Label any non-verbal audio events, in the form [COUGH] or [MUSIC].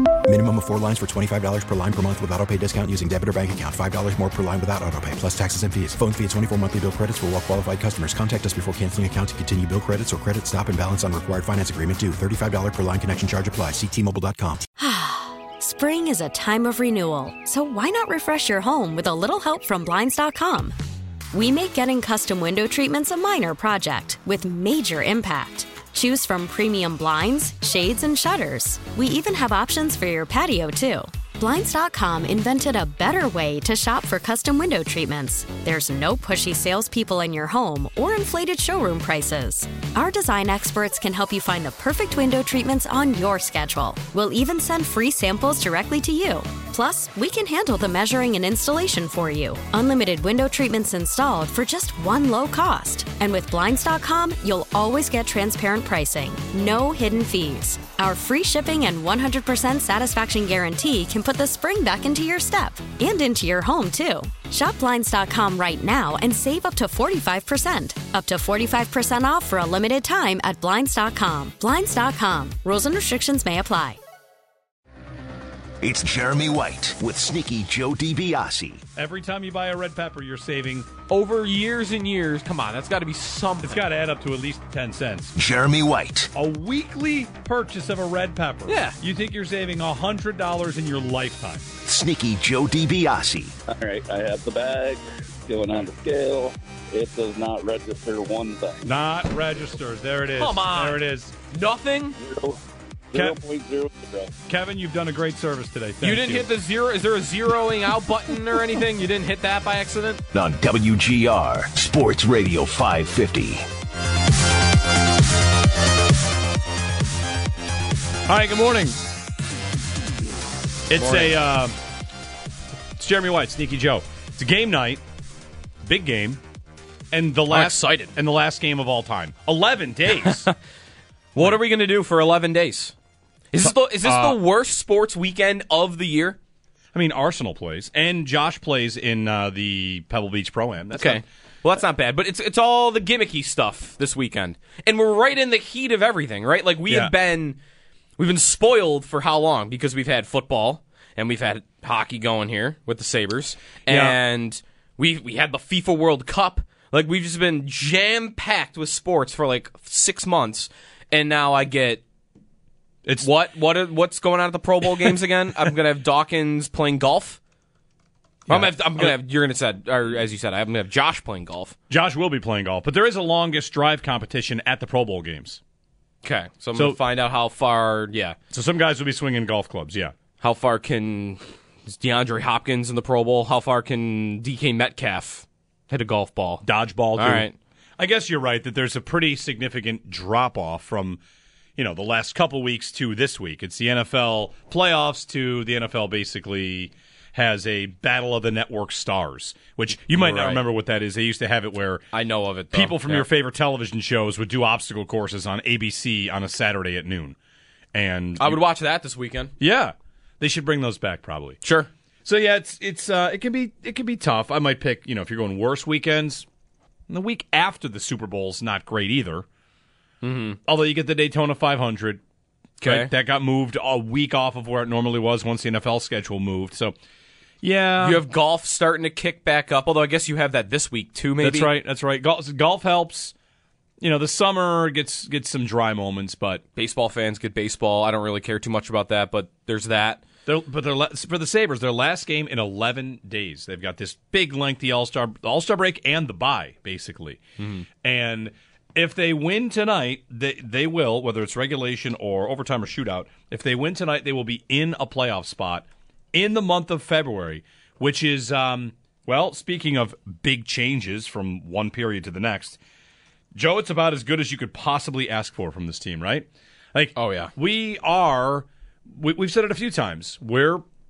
Minimum of four lines for $25 per line per month with auto pay discount using debit or bank account. $5 more per line without auto pay, plus taxes and fees. Phone fee at 24 monthly bill credits for all well qualified customers. Contact us before canceling account to continue bill credits or credit stop and balance on required finance agreement due. $35 per line connection charge apply. Ctmobile.com. [SIGHS] Spring is a time of renewal, so why not refresh your home with a little help from Blinds.com? We make getting custom window treatments a minor project with major impact. Choose from premium blinds, shades, and shutters. We even have options for your patio, too. Blinds.com invented a better way to shop for custom window treatments. There's no pushy salespeople in your home or inflated showroom prices. Our design experts can help you find the perfect window treatments on your schedule. We'll even send free samples directly to you. Plus, we can handle the measuring and installation for you. Unlimited window treatments installed for just one low cost. And with Blinds.com, you'll always get transparent pricing, no hidden fees. Our free shipping and 100% satisfaction guarantee can put the spring back into your step and into your home, too. Shop Blinds.com right now and save up to 45%. Up to 45% off for a limited time at Blinds.com. Blinds.com. Rules and restrictions may apply. It's Jeremy White with Sneaky Joe DiBiase. Every time you buy a red pepper, you're saving. Over years and years, come on, that's got to be something. It's got to add up to at least 10 cents. Jeremy White. A weekly purchase of a red pepper. Yeah. You think you're saving $100 in your lifetime. Sneaky Joe DiBiase. All right, I have the bag going on the scale. It does not register one thing. Not registers. There it is. Come on. There it is. Nothing? Zero, Kev- 0.00. Kevin, you've done a great service today. Thank you didn't hit the zero. Is there a zeroing out button or anything? You didn't hit that by accident? On WGR Sports Radio 550. Hi, good morning. It's a uh, it's Jeremy White, Sneaky Joe. It's a game night, big game, and the last excited. and the last game of all time. Eleven days. [LAUGHS] What are we going to do for 11 days? Is this, the, is this Uh, the worst sports weekend of the year? I mean, Arsenal plays, and Josh plays in uh, the Pebble Beach Pro Am. That's Okay. not- Well, that's not bad, but it's it's all the gimmicky stuff this weekend, and we're right in the heat of everything, right? Like we Yeah. have been, we've been spoiled for how long because we've had football and we've had hockey going here with the Sabres, Yeah. and we we had the FIFA World Cup. Like we've just been jam packed with sports for like six months, and now I get it's what what what's going on at the Pro Bowl games again? [LAUGHS] I'm gonna have Dawkins playing golf. I'm, gonna have, I'm gonna have you're gonna said or as you said I'm gonna have Josh playing golf. Josh will be playing golf, but there is a longest drive competition at the Pro Bowl games. Okay, so I'm So- gonna find out how far. Yeah, So some guys will be swinging golf clubs. Yeah. how far can is DeAndre Hopkins in the Pro Bowl? How far can DK Metcalf hit a golf ball? dodgeball. All right. I guess you're right that there's a pretty significant drop off from, you know, the last couple weeks to this week. It's the NFL playoffs to the NFL basically has a battle of the network stars, which you might not Right. remember what that is. They used to have it where I know of it. Though. people from Yeah. your favorite television shows would do obstacle courses on ABC on a Saturday at noon. And I would watch that this weekend. yeah, they should bring those back probably. Sure. So yeah, it's it's uh, it can be it can be tough. I might pick you know if you're going worse weekends. The week after the Super Bowl's not great either. Mm-hmm. Although you get the Daytona 500, Okay. right? that got moved a week off of where it normally was once the NFL schedule moved. So yeah, You have golf starting to kick back up. Although I guess you have that this week too. Maybe that's right. That's right. Golf, golf helps. You know, the summer gets gets some dry moments, but Baseball fans get baseball. I don't really care too much about that, but there's that. They're, but they're, for the Sabres, their last game in 11 days. They've got this big, lengthy All Star All Star break and the bye, basically. And if they win tonight, they they will, whether it's regulation or overtime or shootout. If they win tonight, they will be in a playoff spot in the month of February, which is um, well. Speaking of big changes from one period to the next, Joe, it's about as good as you could possibly ask for from this team, right? Like, Oh, yeah. we are. We, we've said it a few times. We're